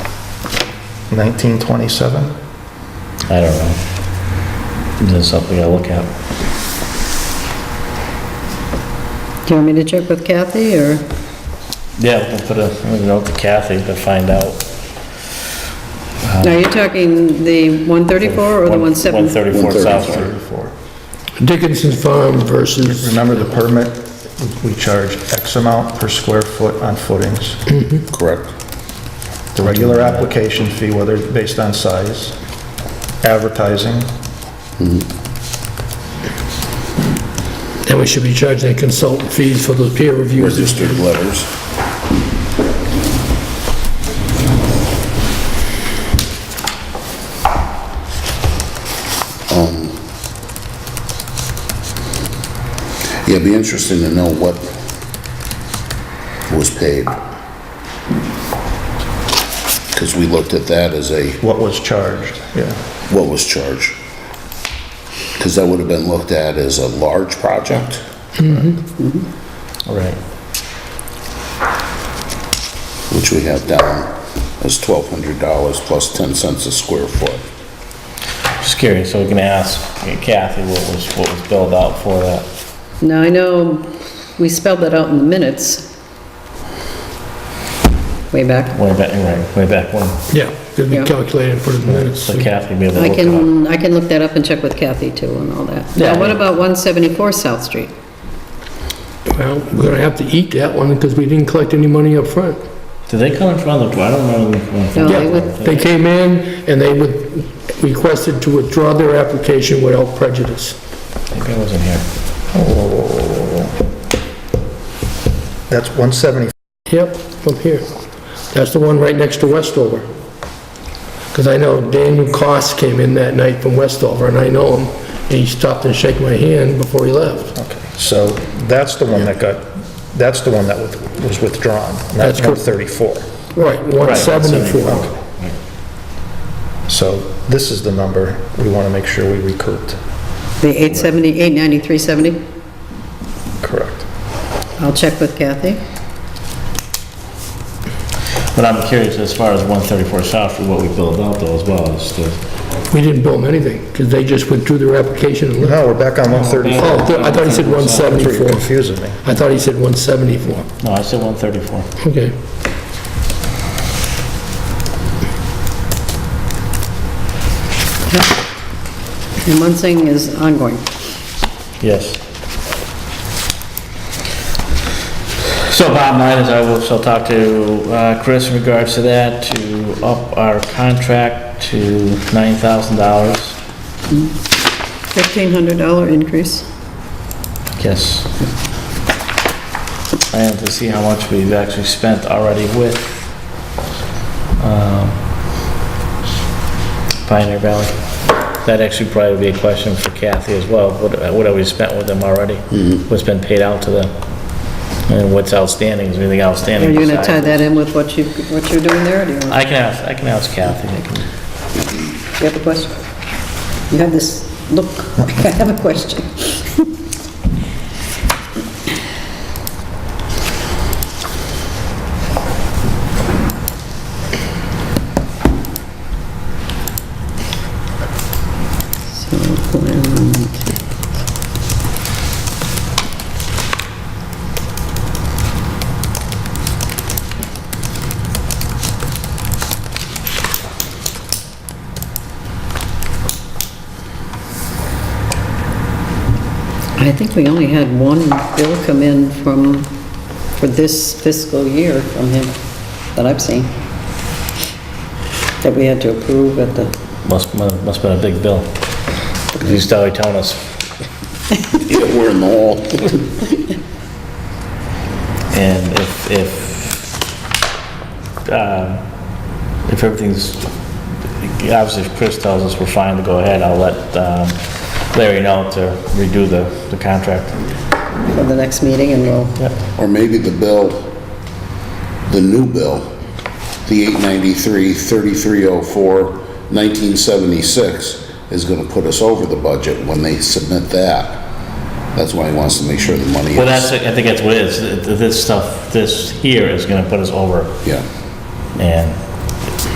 1927? I don't know. Is that something I look at? Do you want me to check with Kathy, or? Yeah, we'll put a a note to Kathy to find out. Uh, Are you talking the 134 or the 170? 134 South Street. Dickinson Farm versus, Remember the permit, we charge X amount per square foot on footings. Mm-hmm. Correct. The regular application fee, whether it's based on size, advertising, and we should be charging consultant fees for those peer reviews. Registered letters. Um, Yeah, it'd be interesting to know what was paid. Because we looked at that as a, what was charged, yeah. what was charged. Because that would have been looked at as a large project. Right. which we have down as $1,200 plus 10 cents a square foot. Just curious, so we can ask Kathy what was, what was billed out for that. Now, I know we spelled that out in the minutes. Way back. Way back, right, way back when. Yeah, because we Yeah. calculated and put it in minutes. So Kathy may be able to I look it up. can, I can look that up and check with Kathy, too, and all that. Yeah. Now, what about 174 South Street? Well, we're gonna have to eat that one because we didn't collect any money up front. Did they come in front of the, I don't remember. them coming in front No, of they the- would- They came in and they would- requested to withdraw their application without prejudice. Maybe I wasn't here. That's 170, Yep, from here. That's the one right next to Westover. Because I know Daniel Cost came in that night from Westover, and I know him, and he stopped and shook my hand before he left. okay. So that's the one that got, that's the one that was- was withdrawn, not That's correct. 134. Right, 174. 174. So this is the number we want to make sure we recouped. The 870, 893, 70? Correct. I'll check with Kathy. But I'm curious as far as 134 South Street, what we billed out though as well, is the, We didn't bill them anything, because they just withdrew their application and left. No, we're back on 134. Oh, I thought he said That's where you're 174. confusing me. I thought he said 174. no, I said 134. Okay. And one thing is ongoing. Yes. So bottom line is I will, shall talk to uh, Chris in regards to that, to up our contract to $9,000. $1,500 increase. Yes. And to see how much we've actually spent already with um, Pioneer Valley. That actually probably would be a question for Kathy as well. What what have we spent with them already? Mm-hmm. What's been paid out to them? And what's outstanding? Is there anything Are outstanding you gonna besides- tie that in with what you, what you're doing there, or do you want, I can ask, I can ask Kathy. I can- you have a question? You have this look, I have a question. So, and I think we only had one bill come in from, for this fiscal year from him, that I've seen, that we had to approve at the Must, must have been a big bill. He's already telling us, Yeah, we're in the hole. and if, if, um, if everything's, obviously if Chris tells us we're fine to go ahead, I'll let um, Larry know to redo the, the contract. for the next meeting, and we'll, Or maybe the bill, the new bill, the 893, 3304, 1976 is going to put us over the budget when they submit that. That's why he wants to make sure the money is. Well, that's, I think that's what it is, Th- th- this stuff, this here is gonna put us over, Yeah, and